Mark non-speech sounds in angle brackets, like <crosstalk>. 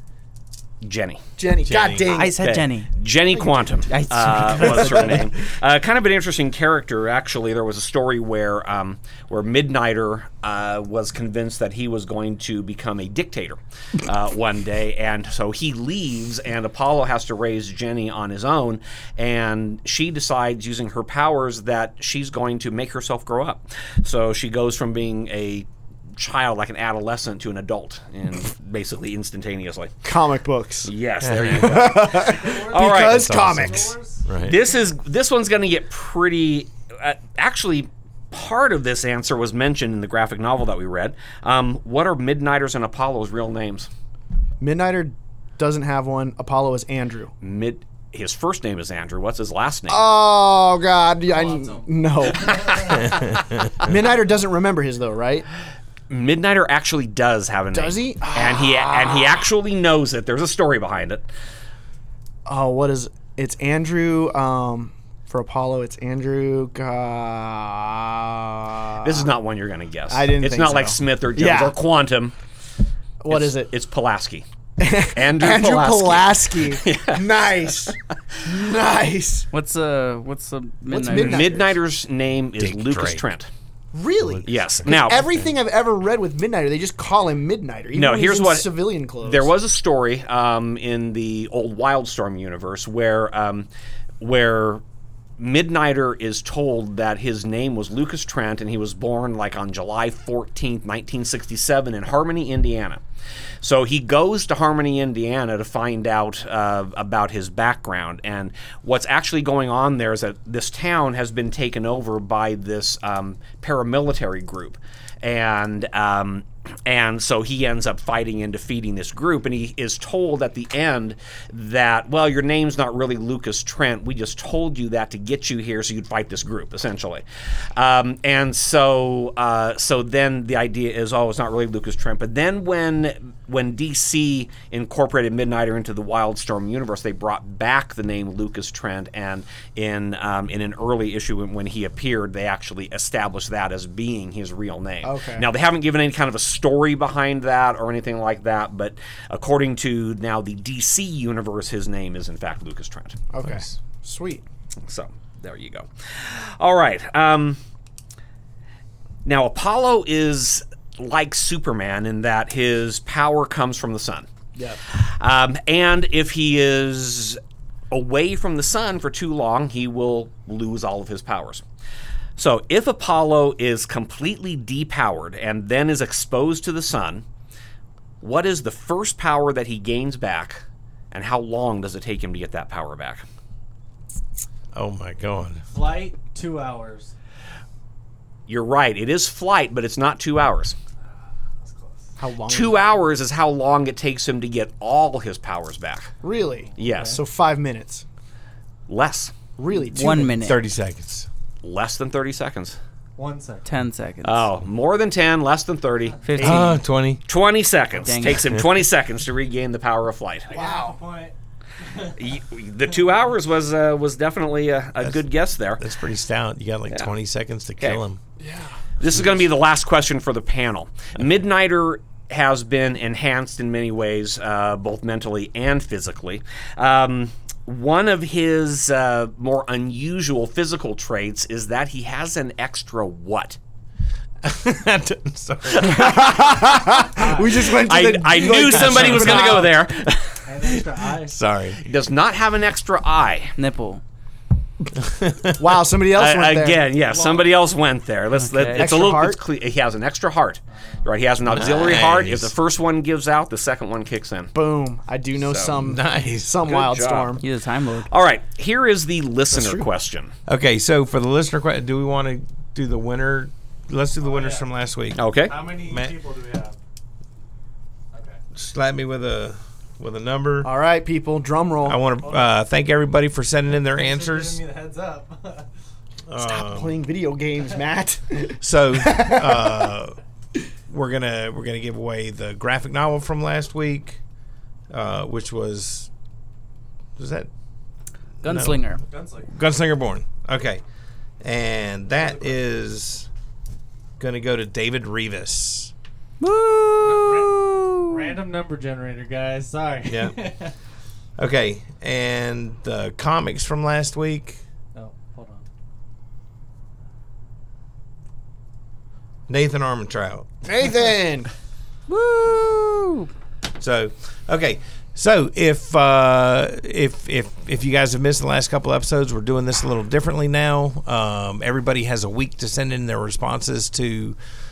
Jenny. Jenny. God Jenny. dang. I it. said Okay. Jenny. Jenny Quantum I- uh, was her name. Uh, kind of an interesting character, actually. There was a story where um, where Midnighter uh, was convinced that he was going to become a dictator uh, one day, and so he leaves, and Apollo has to raise Jenny on his own, and she decides, using her powers, that she's going to make herself grow up. So she goes from being a child, like an adolescent, to an adult, and basically instantaneously. Comic books. Yes, there you go. All right. Because awesome. comics. Right. This is this one's going to get pretty. Uh, actually, part of this answer was mentioned in the graphic novel that we read. Um, what are Midnighters and Apollo's real names? Midnighter doesn't have one. Apollo is Andrew. Mid. His first name is Andrew. What's his last name? Oh God, yeah, I <laughs> no. <laughs> Midnighter doesn't remember his though, right? Midnighter actually does have a name. Does <sighs> he? Ah, And he and he actually knows it. There's a story behind it. Oh, what is it's Andrew? Um, for Apollo, it's Andrew. God, This is not one you're going to guess. I didn't It's think not so. like Smith or Jones Yeah. or Quantum. what it's, is it? <laughs> It's Pulaski. Andrew, Andrew Pulaski. Pulaski. <laughs> Nice, nice. What's uh what's the midnight? midnight? Midnighter's name is Dick Lucas Drake. Trent. Really? Yes. Now, Everything I've ever read with Midnighter, they just call him Midnighter. Even No, when he's here's in what- civilian clothes. there was a story um, in the old Wildstorm universe where um, where Midnighter is told that his name was Lucas Trent and he was born like on July 14th, 1967 in Harmony, Indiana. So he goes to Harmony, Indiana to find out uh, about his background. And what's actually going on there is that this town has been taken over by this um, paramilitary group. And um, and so he ends up fighting and defeating this group. And he is told at the end that, well, your name's not really Lucas Trent. We just told you that to get you here so you'd fight this group, essentially. Um, and so, uh, so then the idea is, oh, it's not really Lucas Trent. But then when when DC incorporated Midnighter into the Wildstorm universe, they brought back the name Lucas Trent. And in um, in an early issue when, when he appeared, they actually established that as being his real name. Okay. Now now, Uh, they haven't given any kind of a story behind that or anything like that, but according to now the DC universe, his name is in fact Lucas Trent. okay. Sweet. So there you go. All right. Um, now, Apollo is like Superman in that his power comes from the sun. Yeah. Um, and if he is away from the sun for too long, he will lose all of his powers. So, if Apollo is completely depowered and then is exposed to the sun, what is the first power that he gains back, and how long does it take him to get that power back? Oh my god. Flight two hours. You're right, it is flight, but it's not two hours. That's close. How long? Two hours is how long it takes him to get all his powers back. Really? Yes, So five minutes. less. Really? Two One minutes. minute. Thirty seconds. Less than 30 seconds. One second. Ten seconds. Oh, more than 10, less than 30. Fifteen. Ah, twenty. 20 seconds. Dang it. Takes him 20 seconds to regain the power of flight. Wow. Point. Y- The two hours was uh, was definitely a, a good guess there. That's pretty stout. You got like twenty seconds to kill him. <laughs> This is going to be the last question for the panel. Midnighter has been enhanced in many ways, uh, both mentally and physically. Um, one of his uh, more unusual physical traits is that he has an extra what? Sorry. We just went to I, the. I knew somebody was going to go there. <laughs> And extra eyes. Sorry. Does not have an extra eye. Nipple. <laughs> Wow, somebody else Uh, went there. again, yeah, somebody else went there. Let's, let, it's Extra a little. heart? It's cle- he has an extra heart, right? He has an auxiliary heart. If Nice. the first one gives out, the second one kicks in. Boom. I do know some. Nice. Some wild job. storm. He's a time lord. All right, here is the listener question. Okay, so for the listener question, do we want to do the winner? Let's do the winners yeah. from last week. Okay, How many Ma- people do we have? Okay. Slap me with a with a number. All right, people. Drum roll. I want to uh, thank everybody for sending in their Thanks for answers. Giving me the heads up. <laughs> Um, Playing video games, Matt. so uh, <laughs> we're gonna we're gonna give away the graphic novel from last week, uh, which was was that Gunslinger. Gunslinger. Gunslinger Born. Okay, and that is gonna go to David Revis. Random number generator, guys. Sorry. Yeah. Okay, and the comics from last week. <laughs> oh, hold on. Nathan Armentrout. <laughs> Nathan. Woo! So, okay. So if uh, if if if you guys have missed the last couple episodes, we're doing this a little differently now. Um, everybody has a week to send in their responses to